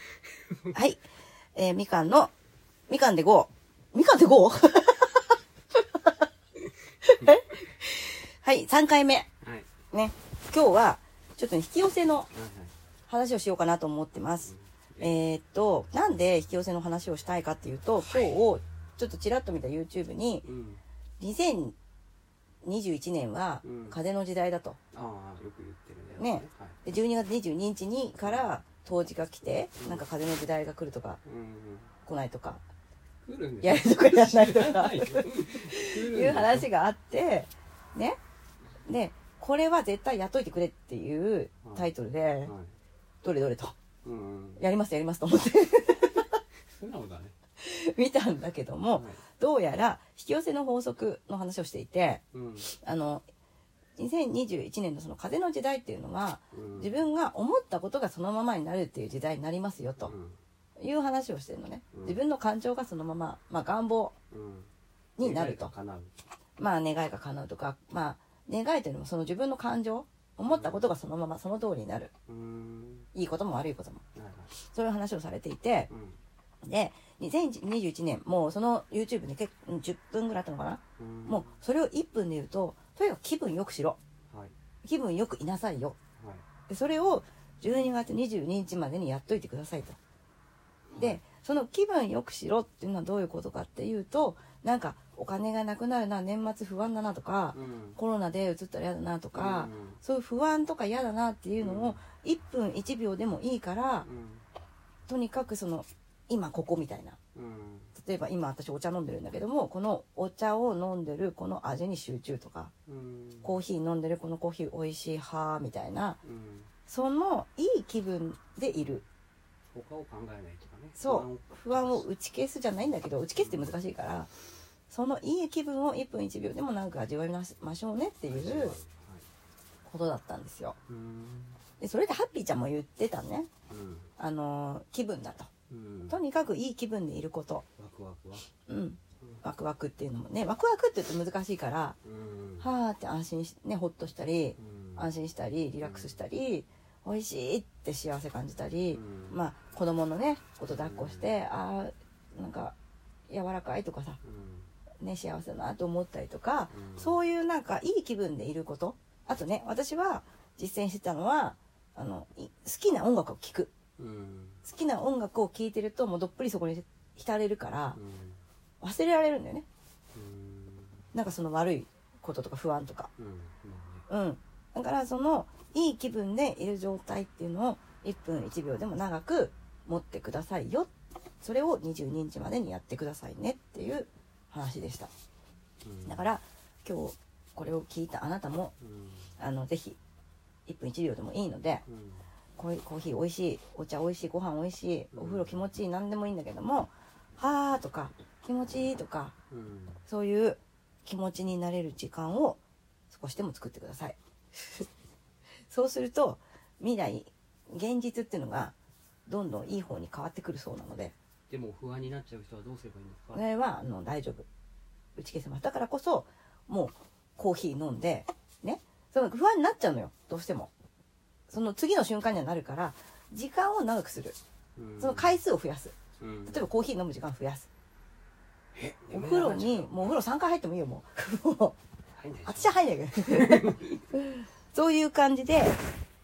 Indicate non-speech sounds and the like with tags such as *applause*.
はい。えーみかんの、みかんで GO。みかんで GO? えはい、3回目。はいね。今日は、ちょっとね引き寄せの話をしようかなと思ってます。えーっと、なんで引き寄せの話をしたいかっていうと、今日を、ちょっとちらっと見た YouTube に、うん2021年はうん。風の時代だと。ああよく言ってるね。ね。はい。で、12月22日にから冬至が来て、なんか風の時代が来るとか、来ないとか、うん来るんですやるとかやらないとか。*laughs* はいいう話があって、ね。で、これは絶対やっといてくれっていうタイトルで、はい。どれどれと、うんうん。やりますやりますと思って *laughs* 見たんだけども、はい。どうやら引き寄せの法則の話をしていて、うん。あの、2021年のその風の時代っていうのは、うん。自分が思ったことがそのままになるっていう時代になりますよとうん。いう話をしてるのね。うん。自分の感情がそのまま、まあ願望うん。になると。まあ願いが叶うとか、まあ願いというのもその自分の感情、思ったことがそのままその通りになる。うん。いいことも悪いことも。そういう話をされていて、うんで、2021年、もうその YouTube に結構10分ぐらいあったのかな、うん。もうそれを1分で言うと、とにかく気分よくしろ。はい。気分よくいなさいよ。はい。でそれを12月22日までにやっといてくださいと。で、その気分よくしろっていうのはどういうことかっていうと、なんかお金がなくなるな、年末不安だなとか、うん。コロナで移ったら嫌だなとか、うんそういう不安とか嫌だなっていうのを1分1秒でもいいから、とにかくその今ここみたいな。うんうん例えば今私お茶飲んでるんだけども、このお茶を飲んでるこの味に集中とか、うん。コーヒー飲んでるこのコーヒー美味しい派みたいな、うん。そのいい気分でいる。他を考えないとかね。そう。不安を打ち消すじゃないんだけど打ち消すって難しいからそのいい気分を1分1秒でも長く味わいましょうねっていうことだったんですよ。うん。でそれでハッピーちゃんも言ってたね。うん。あのー気分だと。うんとにかくいい気分でいること。ワクワクは？うん。ワクワクっていうのもねワクワクって言うと難しいからうん。はーって安心しねほっとしたりうん。安心したりリラックスしたり美味しいって幸せ感じたり、うん。まあ子供のねこと抱っこして、ああなんか柔らかいとかさうん。ね幸せだなと思ったりとか、うん。そういうなんかいい気分でいること。あとね私は実践してたのはあのい好きな音楽を聴く。うん好きな音楽を聴いてるともうどっぷりそこに浸れるからうん。忘れられるんだよね。うん。なんかその悪いこととか不安とか。うん。だからそのいい気分でいる状態っていうのを1分1秒でも長く持ってくださいよ。それを22日までにやってくださいねっていう話でした。だから今日これを聞いたあなたもうん。あのぜひ1分1秒でもいいのでうんコーヒー美味しいお茶美味しいご飯美味しいうん。お風呂気持ちいい何でもいいんだけども「はー」とか「気持ちいい」とかうん。そういう気持ちになれる時間を少しでも作ってください。*laughs* そうすると未来現実っていうのがどんどんいい方に変わってくるそうなので。でも不安になっちゃう人はどうすればいいんですか？これはあの大丈夫。打ち消せます。だからこそもうコーヒー飲んでね。その不安になっちゃうのよ。どうしてもその次の瞬間にはなるから時間を長くする。うん。その回数を増やす。うん。例えばコーヒー飲む時間を増やす。えお風呂にもうお風呂3回入ってもいいよもう。もう私は入んないけど。*laughs* そういう感じで